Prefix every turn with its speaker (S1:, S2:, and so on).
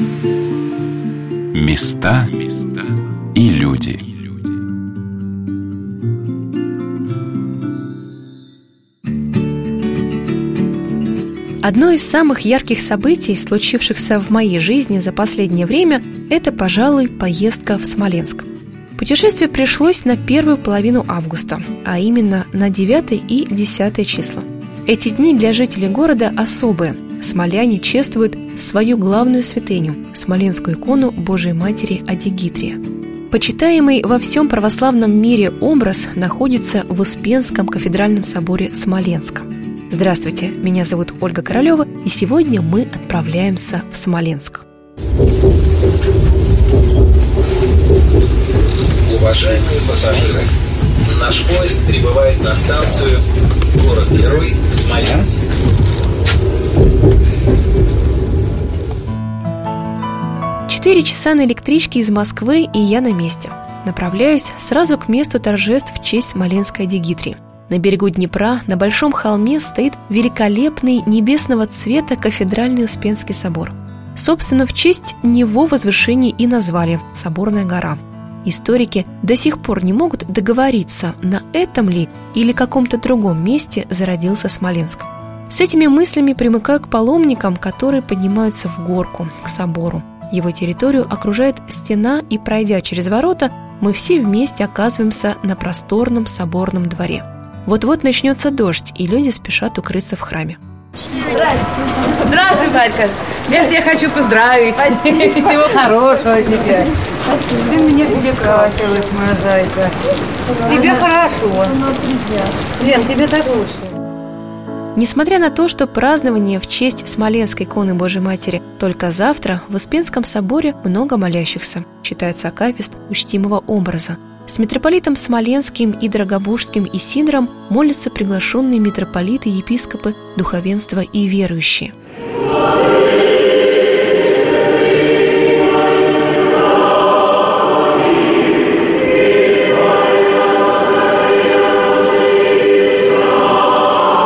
S1: Места и люди.
S2: Одно из самых ярких событий, случившихся в моей жизни за последнее время, это, пожалуй, поездка в Смоленск. Путешествие пришлось на первую половину августа, а именно на 9 и 10 числа – эти дни для жителей города особые. Смоляне чествуют свою главную святыню – Смоленскую икону Божией Матери Адигитрия. Почитаемый во всем православном мире образ находится в Успенском кафедральном соборе Смоленска. Здравствуйте, меня зовут Ольга Королева, и сегодня мы отправляемся в Смоленск.
S3: Уважаемые пассажиры, Наш поезд прибывает на станцию город-герой Смоленск.
S2: Четыре часа на электричке из Москвы, и я на месте. Направляюсь сразу к месту торжеств в честь Смоленской Дигитрии. На берегу Днепра на большом холме стоит великолепный небесного цвета кафедральный Успенский собор. Собственно, в честь него возвышение и назвали «Соборная гора». Историки до сих пор не могут договориться, на этом ли или каком-то другом месте зародился Смоленск. С этими мыслями примыкаю к паломникам, которые поднимаются в горку, к собору. Его территорию окружает стена, и пройдя через ворота, мы все вместе оказываемся на просторном соборном дворе. Вот-вот начнется дождь, и люди спешат укрыться в храме.
S4: Здравствуй. Здравствуй, батька. Я я хочу поздравить. Спасибо. Всего хорошего тебе. Спасибо. Ты меня перекрасилась, моя зайка. Тебе хорошо. Лен, тебе так лучше.
S2: Несмотря на то, что празднование в честь Смоленской иконы Божьей Матери только завтра, в Успенском соборе много молящихся, читается акафист учтимого образа. С митрополитом Смоленским и Драгобужским и Сидором молятся приглашенные митрополиты, епископы, духовенство и верующие.